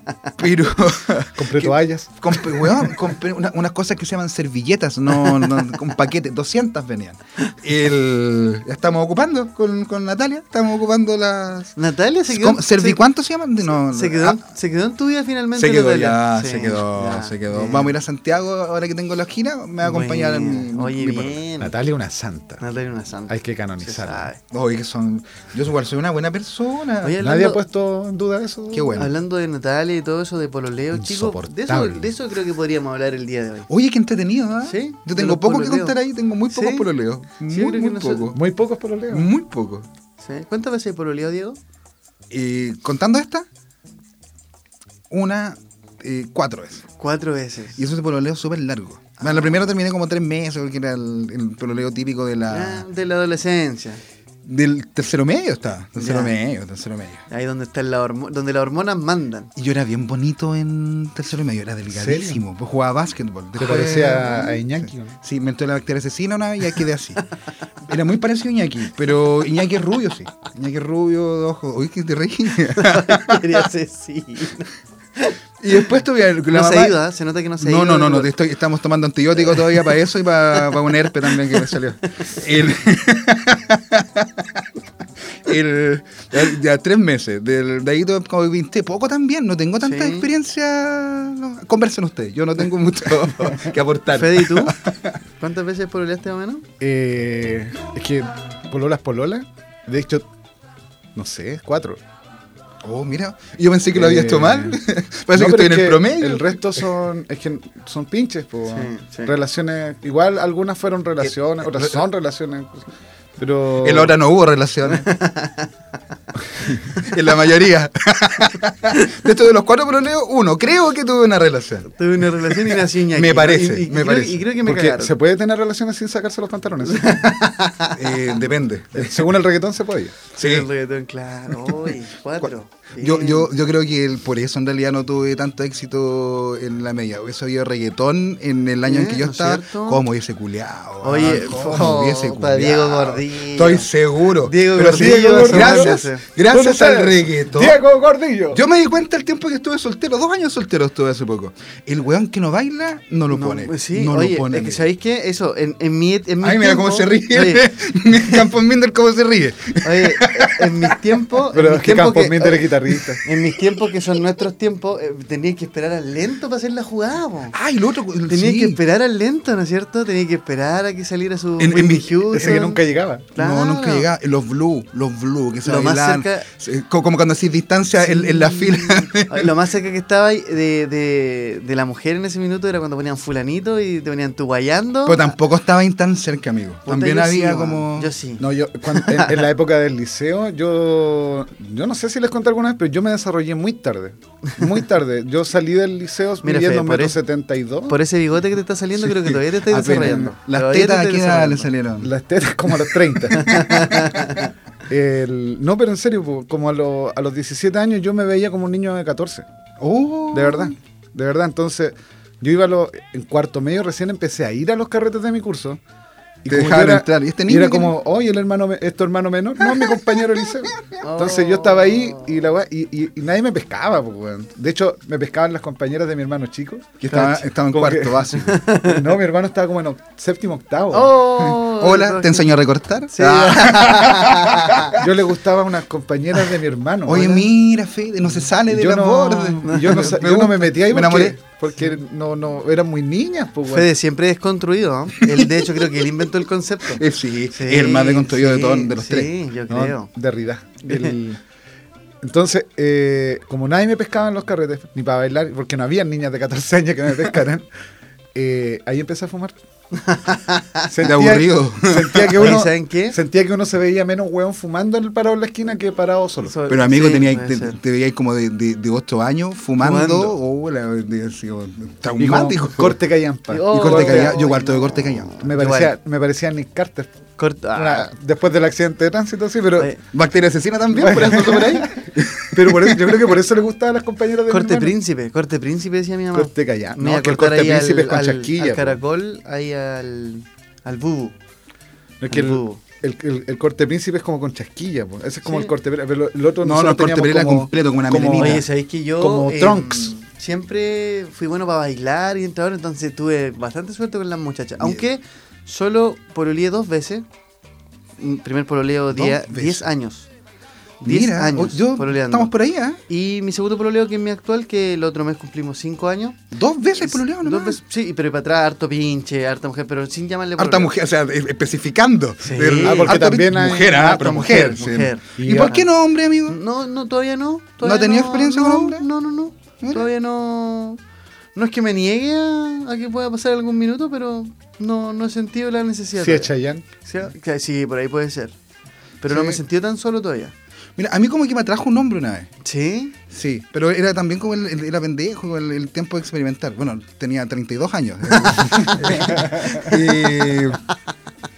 pero Compré ¿Qué? toallas. compré, weón, compré una- unas cosas que se llaman servilletas, no, no con paquetes, 200 venían. El, ya estamos ocupando con, con Natalia, estamos ocupando las... Natalia se quedó. ¿Cómo? ¿Servi se- cuánto se llama? No, Se quedó, ah, se quedó en tu vida finalmente. se quedó Natalia. ya, Sí, se quedó, ya, se quedó. bien. Vamos a ir a Santiago ahora que tengo la esquina, me va a acompañar en mi, Buena. mi- Oye, mi polola. bien. Natalia una santa. Ah, Natalia una santa. Hay que Se canonizarla. sabe. Oye, que son. Yo igual soy una buena persona. Oye, Nadie ha hablando- puesto en duda eso. Qué bueno. Hablando de Natalia y todo eso, de pololeo, chicos, de eso, Insoportable. de eso creo que podríamos hablar el día de hoy. Oye, qué entretenido, ¿ah? Sí, de Yo tengo los poco que pololeos. contar ahí, tengo muy pocos Sí. pololeos. Muy, yo creo que muy no sé- poco. Muy pocos por los leos. Muy poco. ¿Sí? ¿Cuántas veces hay pololeo, Diego? Y contando esta, una, eh, cuatro veces. Cuatro veces. Y eso es pololeo súper largo. Bueno, Ah. la primera terminé como tres meses, porque era el, el pololeo típico de Ah, la, de la adolescencia. del tercero medio, está. Tercero Ya. medio, tercero medio. Ahí donde están la hormo- donde las hormonas mandan. Y yo era bien bonito en tercero y medio, era delgadísimo. Pues jugaba básquetbol. Te parecía a Iñaki. ¿no? Sí, me entró la bacteria asesina una vez y ya quedé así. Era muy parecido a Iñaki, pero Iñaki es rubio, sí. Iñaki es rubio, de ojo. Uy, que te reí. Quería ser sí. Y después tuve la No se mamá- ha ido, ¿ah? se nota que no se ha No, ido. no, no, Diego. no, te estoy- estamos tomando antibiótico todavía para eso y para, para un herpe también que me salió. El, el- ya, ya tres meses, del, de ahí to- como viste poco también, no tengo tanta Sí. experiencia. no, conversen ustedes, yo no tengo mucho que aportar. Fede, ¿y tú? ¿Cuántas veces pololeaste más o menos? Eh, es que pololas pololas. De hecho, no sé, cuatro. Oh, mira, yo pensé que lo había Eh, hecho mal. Parece No, que pero estoy es en el promedio. El resto son, es que son pinches, po. Sí, sí. Relaciones. Igual algunas fueron relaciones, Eh, otras re- son relaciones. pues. Pero. El ahora no hubo relaciones. en la mayoría. de estos de los cuatro proleos, uno, creo que tuve una relación. Tuve una relación y nací Iñaki. Me parece, Y- y me creo- parece. Y creo que me Porque cagaron. se puede tener relaciones sin sacarse los pantalones. Eh, depende. Según el reggaetón se podía. Sí. Sí. El reggaetón, claro. Uy, cuatro. Yo, Bien. yo, yo creo que el- por eso en realidad no tuve tanto éxito en la media. Hubiese habido reggaetón en el año en que Eh, yo ¿no es estaba. cierto? ¿Cómo hubiese culeado? Oye, ah, ¿cómo puta, Diego Gordillo. Estoy seguro. Diego Pero Gordillo Diego va a sonar gracias. ese. Gracias gracias al ustedes, reggaetón. Diego Gordillo. Yo me di cuenta el tiempo que estuve soltero, dos años soltero estuve hace poco. El weón que no baila no lo No, pone. pues sí, no oye, lo pone. es que amigo. ¿sabéis qué? Eso, en, en mi, en mi Ay, mira tiempo- cómo se Oye, ríe. Campos Minder, cómo se ríe. oye, eh, en mis tiempos... en Pero mis es que tiempos Campos Minder es oye, guitarrista. En mis tiempos, que son nuestros tiempos, eh, tenías que esperar al lento para hacer la jugada, po. Ay, el otro. Tenías sí. que esperar al lento, ¿no es cierto? Tenías que esperar a que saliera su En- en Whitney mi- Houston. Ese que nunca llegaba. Claro. No, nunca llegaba. Los Blue, los Blue, que se Lo más bailan. cerca- Se- co- Como cuando hacís distancia en, en la fila. Ay, Lo más cerca que estaba ahí de, de, de la mujer en ese minuto era cuando ponían fulanito y te ponían tu guayando. Pero tampoco estaba ahí tan cerca, amigo. Puta, También yo sí, había weón. como. Yo sí. No, yo cuan- en, en la época del liceo, yo yo no sé si les conté alguna vez, pero yo me desarrollé muy tarde, muy tarde. Yo salí del liceo Mira, midiendo Fede, por metro eso- 72. Por ese bigote que te está saliendo, creo que todavía te estás Apenas. desarrollando. Las Todavía te tetas estás que edad le desarrollando. salieron. Las tetas como a los 30. El- no, pero en serio, po, como a, lo- a los 17 años yo me veía como un niño de 14. Oh. De verdad, de verdad. Entonces, yo iba a los, en cuarto medio, recién empecé a ir a los carretes de mi curso. Te como yo dejaron entrar. ¿Y este niño era quién como, oye, el hermano, me- es tu hermano menor, no, es mi compañero de liceo. Oh. Entonces yo estaba ahí y, la, weá- y, y- y nadie me pescaba, pues, weón. De hecho, me pescaban las compañeras de mi hermano chico. Que estaba, estaba en Como cuarto que- básico. No, mi hermano estaba como en oct- séptimo, octavo. Oh, Hola, ¿te enseño a recortar? Sí. Ah, Yo le gustaba a unas compañeras de mi hermano. oye, Hola. mira, Fede, no se sale del yo amor. no, yo no, sa- yo no me metí ahí Me porque, enamoré. porque no, no, eran muy niñas, pues, weón. Fede siempre desconstruido. ¿no? Él, de hecho, creo que él inventó el concepto. Eh, sí, Sí, es el más deconstruido sí, de todos, de los sí, tres. yo No, creo. Derrida. El- Entonces, eh, como nadie me pescaba en los carretes, ni para bailar, porque no había niñas de 14 años que me pescaran, eh, ahí empecé a fumar. De aburrido. Sentía que, Oye, uno, ¿saben qué? sentía que uno se veía menos hueón fumando en el parado en la esquina que parado solo. So- Pero amigo, sí, tenía, puede te, ser. te veías como de, de, de 8 años fumando. Fumando. Oh, la- de- así, oh, Y como traumático. corte callampa. Oh, y corte oh, calla- no. yo cuarto de corte callado. me, igual. ah, parecía, me parecía Nick Carter. Corta- Una- después del accidente de tránsito, sí, pero, Oye, Bacteria asesina también, por eso por ahí. pero por eso- yo creo que por eso le gustaban las compañeras de mi Corte hermano. príncipe, corte príncipe decía mi mamá. Corte callado. Me iba No, a que el cortar corte ahí príncipe es con al, chasquilla, al po. caracol, ahí al, al bubu. No, es que Al el, bubo. el- el- el corte príncipe es como con chasquilla, po. ese es como Sí. el corte pero el- el otro No, nosotros no, el corte teníamos pero era completo, como una melenita. Oye, ¿sabéis que yo. em, Como Trunks. Siempre fui bueno para bailar y entrar, entonces tuve bastante suerte con las muchachas. Aunque solo pololeé dos veces. Mm, Primer pololeo, día- veces. 10 años. 10 Mira, años oh, yo, pololeando. estamos por ahí, ¿eh? Y mi segundo pololeo, que es mi actual, que el otro mes cumplimos 5 años. Dos veces por nomás. Dos veces- sí, pero para atrás, harto pinche, harta mujer, pero sin llamarle Harta pololeo. mujer, o sea, e- especificando. Sí. Del- Ah, porque harta también hay- Mujer, ah, harta pero mujer, mujer. sí. mujer. Mm. ¿Y por qué no hombre, amigo? No, no, todavía no. ¿No todavía ha tenido experiencia no, con hombre? No, no, no. Mira. Todavía no. No es que me niegue a, a que pueda pasar algún minuto, pero no, no he sentido la necesidad. Sí, es todavía. Chayanne. Sí, ah, que- sí, por ahí puede ser. Pero no Sí. me he sentido tan solo todavía. Mira, a mí como que me atrajo un hombre una vez. Sí. Sí, pero era también como el, el- era pendejo, el, el tiempo de experimentar. Bueno, tenía 32 años. Eh,